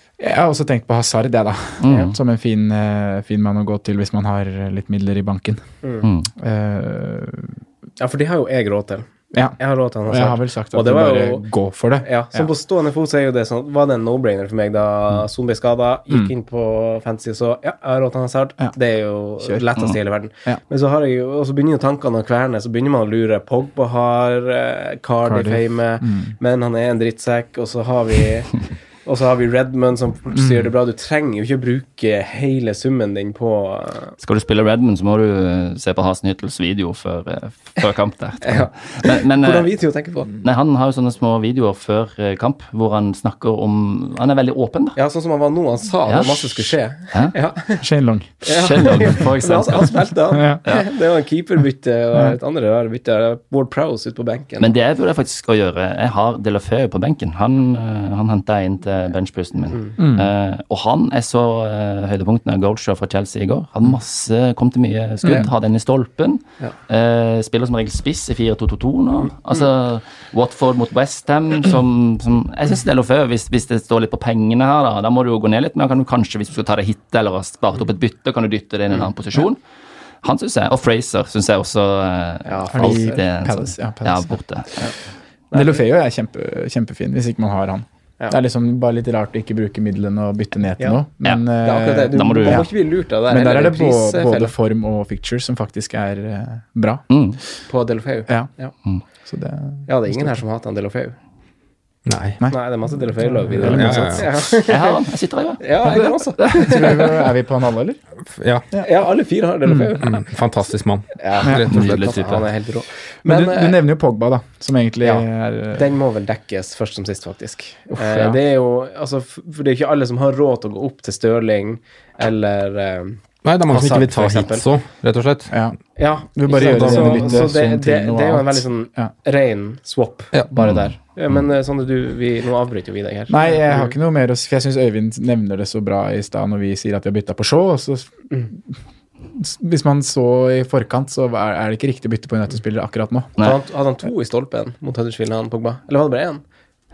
Jeg har også tenkt på Hazard, jeg, da. Mm. Som en fin, eh, fin mann å gå til hvis man har litt midler i banken. Mm. Eh, Ja, for det har jo jeg råd til. ja. Jeg har råd til han jeg har vel sagt at du bare jo- gå for det. Ja, som Ja. på stående fot så er jo det sånn Var det en no-brainer for meg da Son ble skada? Gikk inn på fantasy og så Ja, jeg har råd til Hazard. Ja. Det er jo Kjør. det letteste i hele verden. Ja. Men så har jeg jo Og så begynner jo tankene å kverne, så begynner man å lure. Pogba har eh, Cardiff Cardiff. hjemme, Mm. men han er en drittsekk, og så har vi Og så har vi Redmond som sier gjør det bra. Du trenger jo ikke å bruke hele summen din på eh, Skal du spille Redmond, så må du eh, se på Hasenhyttels video før, eh, før kamp der. Ja. Men, men, Hvordan video vi til å tenke på? nei, han har jo sånne små videoer før kamp hvor han snakker om Han er veldig åpen, da. Ja, sånn som han var nå. Han sa Ja. at masse skulle skje. Hæ? Ja. Shane Long. Shelby, for Men han, eksempel. han spilte, han. Ja. Det var en keeperbytte og et andre rare bytte. Ward Prowse ute på benken. Men det burde jeg faktisk skal gjøre. Jeg har Delafeu på benken. Han, han henta inn til benchpusten min. Eh, og han jeg så uh, høydepunktene av Goldshaw fra Chelsea i går. Hadde masse, kom til mye skudd. Ja. Hadde en i stolpen. Ja. Uh, spiller som regel spiss i 4-2-2-2 nå. Altså Watford mot Westham som, som Jeg syns Delafeu, hvis, hvis det står litt på pengene her, da, da må du jo gå ned litt. Men kan du kanskje, hvis du skal ta det hit eller har spart opp et bytte, kan du dytte det inn i en annen posisjon. Han synes jeg, Og Fraser syns jeg også eh, Ja, fordi, de alltid er Palace? sånn- Ja, Palace. ja, borte. Delofeo er kjempe, kjempefin hvis ikke man har han. Det er liksom bare litt rart å ikke bruke midlene og bytte ned til Ja. noe. Men, Det er det. Du, Da må du- må ikke bli lurt av det. men der er det både, både form og picture som faktisk er eh, bra. Mm. på Delofeu. Ja. Ja. Så det ja, det er ingen her som hater Delofeu. Nei. Nei. Nei, det er masse Delofeu-lag i lovvideoen. Ja, ja, ja. Jeg har den. Jeg sitter her, ja. ja, jeg kan også. Er vi på en alle, eller? Ja. Ja, alle fire har Delofeu. Mm, fantastisk mann. Ja, Rett og slett. Nydelig type. han er helt rå. Men, Men, du, eh, du nevner jo Pogba, da, som egentlig Ja. er eh, Den må vel dekkes først som sist, faktisk. Uff, ja. Det er jo altså, For det er ikke alle som har råd til å gå opp til Stirling eller eh, Nei, det er mange som ikke vil ta hits òg, rett og slett. Ja. Ja. Du bare gjør det Så- så det, det, det er jo en veldig sånn Ja. ren swap, Ja. bare der. Ja, Men Sande, du, vi, nå avbryter jo vi deg her. Nei, jeg har ikke noe mer å si, for jeg syns Øyvind nevner det så bra i stad når vi sier at vi har bytta på Shaw. Så, s- hvis man så i forkant, så er er det ikke riktig å bytte på United-spillere akkurat nå. Hadde han, hadde han to i stolpen mot Huddersfield, han Pogba? Eller var det bare én?